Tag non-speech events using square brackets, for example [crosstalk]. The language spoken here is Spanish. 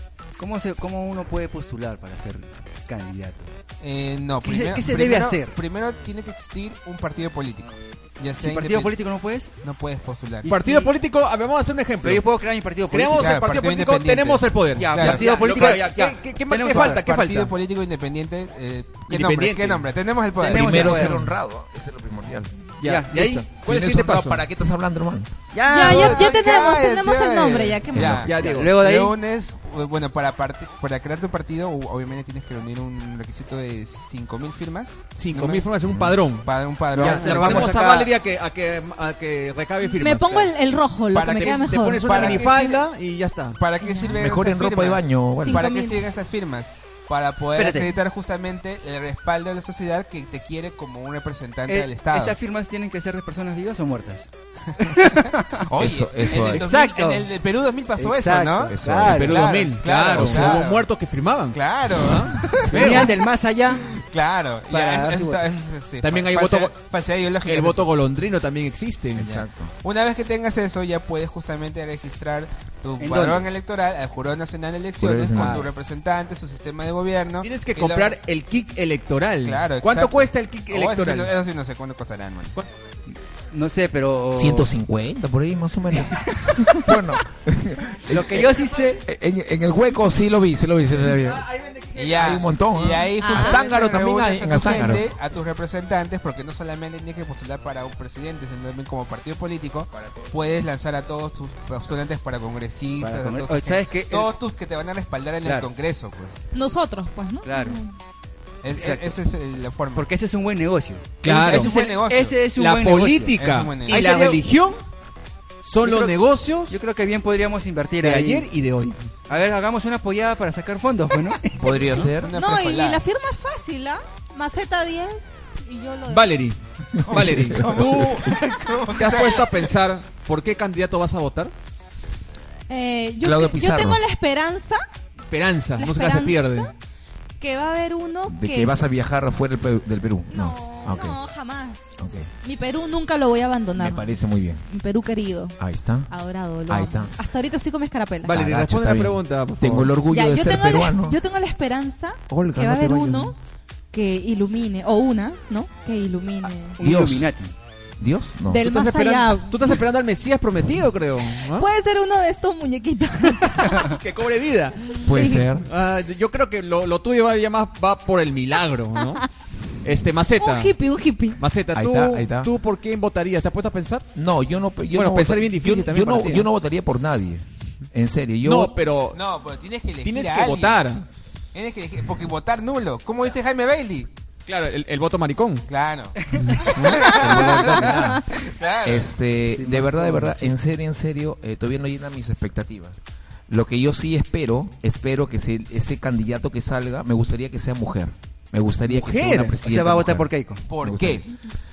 ¿Cómo, se, ¿Cómo uno puede postular para ser candidato? Eh, no, ¿Qué se- primero, qué se debe primero- hacer? Primero tiene que existir un partido político. Ya Si sea partido independ- político no puedes, no puedes postular. Partido Y- político, a ver, vamos a hacer un ejemplo. pero yo puedo crear mi partido político. Creamos Claro, el partido, partido político, independiente. tenemos el poder. Ya, Claro. partido lo político, que- ya, ¿qué- ya. qué- qué más- Tenemos qué ahora, falta? ¿Qué partido falta? político independiente. eh, ¿qué, nombre, Independiente. ¿Qué nombre? Tenemos el poder. Tenemos- Primero Ya, ser bueno. honrado, eso es lo primordial. Ya, Ya, ¿y ahí? listo. ¿Cuál es Si el no siguiente honrado, paso? ¿Para qué estás hablando, hermano? Ya, ya, ya Cállate, tenemos, cállate. tenemos el nombre, ya que Ya. Ya, Diego. Luego de ahí, León es, eh, bueno, para, parti- para crear tu partido, u- obviamente tienes que reunir un requisito de 5.000 firmas. 5.000 formas en un padrón. Para un padrón. Ya, se le lo ponemos vamos a acá. Valeria que, a que, a que recabe firmas. Me pongo el, el rojo, lo Para que me que queda te Te mejor. pones una Para que minifalda y ya está. ¿Para qué sirven Mejor esas en ropa de firmas? baño, bueno. ¿Para qué 5.000? sirven esas firmas? Para poder Espérate. acreditar justamente el respaldo de la sociedad que te quiere como un representante eh, del Estado. ¿esas firmas tienen que ser de personas vivas o muertas? Oye, Eso- eso en el es. 2000 Exacto. En el de Perú 2000 pasó Exacto, eso, ¿no? eso. claro. En Perú claro, 2000, claro, claro. o sea, claro. Hubo muertos que firmaban. Claro, Venían del más allá. [laughs] claro. Ya, Para eso- dar eso su está- eso- sí, También fa- hay voto- falsedad- falsedad ideológica, El eso. voto golondrino también existe. Exacto. Una vez que tengas eso, ya puedes justamente registrar tu ¿En padrón dónde? electoral al Jurado Nacional de Elecciones Jurado con Nacional. tu representante, su sistema de gobierno. Tienes que y lo- comprar el kick electoral. Claro, ¿Cuánto exacto. cuesta el kick Oh, eso, sí, no- electoral? eso sí no sé cuánto costarán, man. No sé, pero... 150, por ahí más o menos. [laughs] bueno, Lo que yo sí sé... en, en el hueco sí lo vi, sí lo vi. Sí lo vi. Y ya, Hay un montón, Y ¿ah? ahí Ah. justamente Zángaro también reúnes hay a en tu Azángaro. gente, A tus representantes, porque no solamente tienes que postular para un presidente, sino también como partido político, puedes lanzar a todos tus postulantes para congresistas, Para a congre- todos, Oye, tus- ¿sabes qué? todos tus que te van a respaldar en el Claro. Congreso, pues. Nosotros, pues, ¿no? Claro. Es- Exacto. esa es eh, la forma. Porque ese es un buen negocio. Claro. Ese Es un buen negocio. Ese es un la buen negocio. Es política un buen y negocio. la Ahí sería- religión son Yo los creo- negocios Yo creo que bien podríamos invertir de ahí. ayer y de hoy. A ver, hagamos una apoyada para sacar fondos, bueno. Podría ser. Una No, y, y preescolar. la firma es fácil, ¿ah? Maceta 10 y yo lo [laughs] dejo. Valerie, Valerie, ¿tú te has puesto a pensar por qué candidato vas a votar? Eh, yo, Claudio que- yo Pizarro. tengo la esperanza Esperanza, La música se esperanza. pierde. que va a haber uno De que... que vas a viajar afuera del Pe- del Perú. No, No, Ah, ok, no, jamás. ok. Mi Perú nunca lo voy a abandonar. Me parece muy bien. Mi Perú querido, Ahí está. adorado. lo Ahí amo. está. Hasta ahorita estoy con mi escarapela. Valerie, Caracho, responde está la bien. pregunta. por Tengo favor. el orgullo Ya, de yo, ser tengo la- peruano. yo tengo la esperanza Olga, que va a no te haber vayas. uno que ilumine, o una, ¿no? Que ilumine. Ah, Un Dios. Illuminati. ¿Dios? No. Del Tú estás más esperando- allá. Tú estás esperando al Mesías prometido, creo. [laughs] ¿ah? Puede ser uno de [laughs] estos muñequitos. Que cobre vida. [laughs] Puede ser. Ah, yo creo que lo, lo tuyo va, ya más, va por el milagro, [laughs] ¿no? Este, Maceta. un hippie, un hippie. Maceta, Ahí ¿tú, está, ahí está. ¿tú por quién votarías? ¿Te has puesto a pensar? No, yo no. Yo Bueno, no pensar voto- bien difícil yo, también yo no, para ti, yo ¿eh? no votaría por nadie. En serio. Yo, no, pero No, pero tienes que elegir. tienes que a alguien. votar. Tienes que elegir, porque votar nulo. ¿Cómo dice Jaime Bailey? Claro, el, el voto maricón. Claro. claro. Este, Sí, de más verdad, de joven, verdad, en serio, en serio, eh, todavía no llena mis expectativas. Lo que yo sí espero, espero que se- ese candidato que salga, me gustaría que sea mujer. Me gustaría que sea ¿Mujer? una O sea, O presidenta. sea, va a votar mujer. por Keiko. ¿Por Por qué?